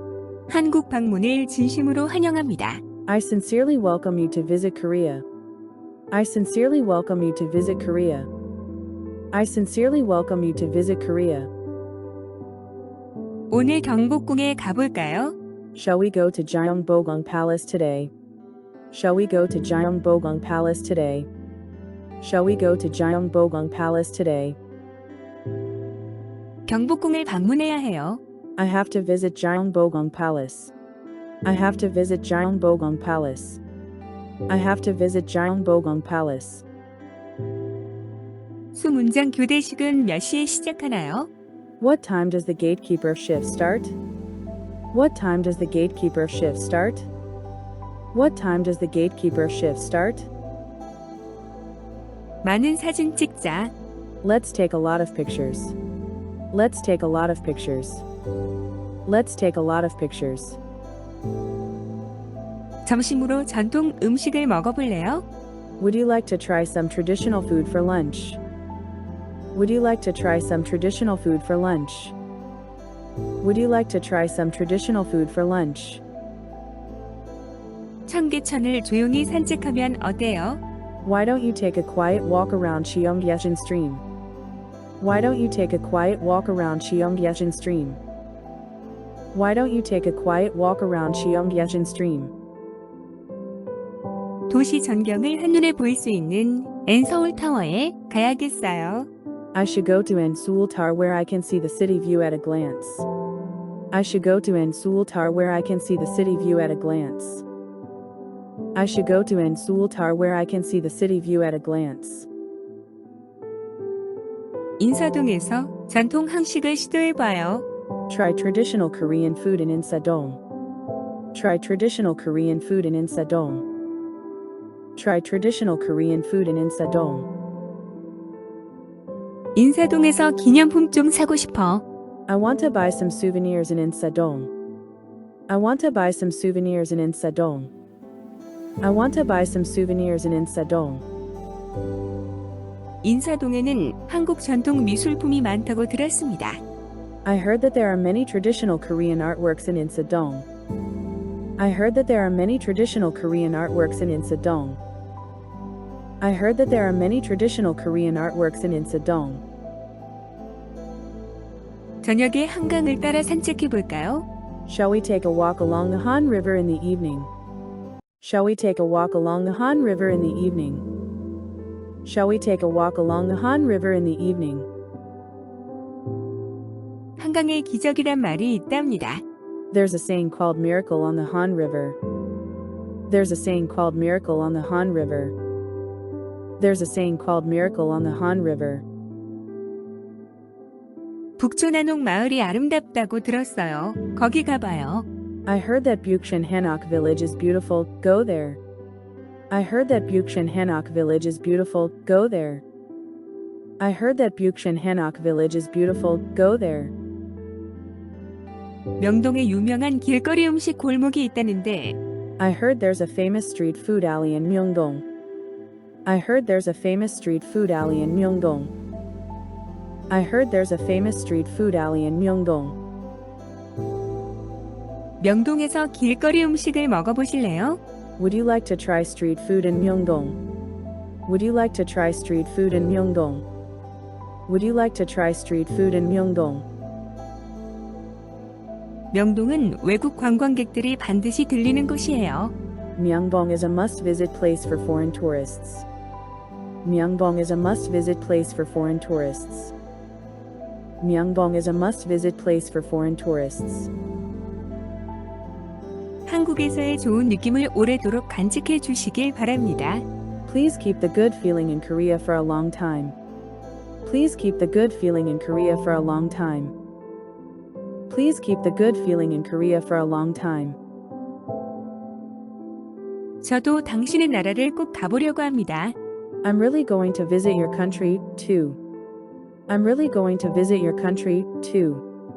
한국 방문을 진심으로 환영합니다. I sincerely welcome you to visit Korea. I sincerely welcome you to visit Korea. I sincerely welcome you to visit Korea. 오늘 경복궁에 가볼까요? Shall we go to Gyeongbokgung Palace today? Shall we go to Gyeongbokgung Palace today? Shall we go to Gyeongbokgung Palace today? 경복궁을 방문해야 해요. I have to visit Jeonbokgung Palace. I have to visit Jeonbokgung Palace. I have to visit Jeonbokgung Palace. 수문장 교대식은 몇 시에 시작하나요? What time does the gatekeeper shift start? What time does the gatekeeper shift start? What time does the gatekeeper shift start? 많은 사진 찍자. Let's take a lot of pictures. Let's take a lot of pictures. Let's take a lot of pictures. 점심으로 전통 음식을 먹어볼래요? Would you like to try some traditional food for lunch? Would you like to try some traditional food for lunch? Would you like to try some traditional food for lunch? 청계천을 조용히 산책하면 어때요? Why don't you take a quiet walk around Cheonggyecheon Stream? Why don't you take a quiet walk around Cheongyejin stream? Why don't you take a quiet walk around Cheongyejin stream? 도시 전경을 한눈에 보일 수 있는 엔서울 타워에 가야겠어요. I should go to Ansul Tower where I can see the city view at a glance. I should go to Ansul Tower where I can see the city view at a glance. I should go to Ansul Tower where I can see the city view at a glance. 인사동에서 전통 한식을 시도해봐요. Try traditional Korean food in Insadong. Try traditional Korean food in Insadong. Try traditional Korean food in Insadong. 인사동에서 기념품 좀 사고 싶어. I want to buy some souvenirs in Insadong. I want to buy some souvenirs in Insadong. I want to buy some souvenirs in Insadong. 인사동에는 한국 전통 미술품이 많다고 들었습니다. I heard that there are many traditional Korean artworks in Insadong. I heard that there are many traditional Korean artworks in Insadong. I heard that there are many traditional Korean artworks in Insadong. 저녁에 한강을 따라 산책해 볼까요? Shall we take a walk along the Han River in the evening? Shall we take a walk along the Han River in the evening? Shall we take a walk along the Han River in the evening? 한강의 기적이란 말이 있답니다. There's a saying called miracle on the Han River. There's a saying called miracle on the Han River. There's a saying called miracle on the Han River. 북촌한옥 마을이 아름답다고 들었어요. 거기 가봐요. I heard that Bukchan Hanok village is beautiful. Go there. I heard that Bukshan Hanok village is beautiful, go there. I heard that Bukshan Hanok village is beautiful, go there. 명동에 유명한 길거리 음식 골목이 있다는데 I heard there's a famous street food alley in Myeongdong. I heard there's a famous street food alley in Myeongdong. I heard there's a famous street food alley in Myeongdong. 명동에서 길거리 음식을 먹어보실래요? Would you like to try street food in Myeongdong? Would you like to try street food in Myeongdong? Would you like to try street food in Myeongdong? 명동은 외국 관광객들이 반드시 들리는 곳이에요. Myeongdong is a must-visit place for foreign tourists. Myeongdong is a must-visit place for foreign tourists. Myeongdong is a must-visit place for foreign tourists. 한국에서의 좋은 느낌을 오래도록 간직해 주시길 바랍니다. Please keep the good feeling in Korea for a long time. Please keep the good feeling in Korea for a long time. Please keep the good feeling in Korea for a long time. 저도 당신의 나라를 꼭 가보려고 합니다. I'm really going to visit your country, too. I'm really going to visit your country, too.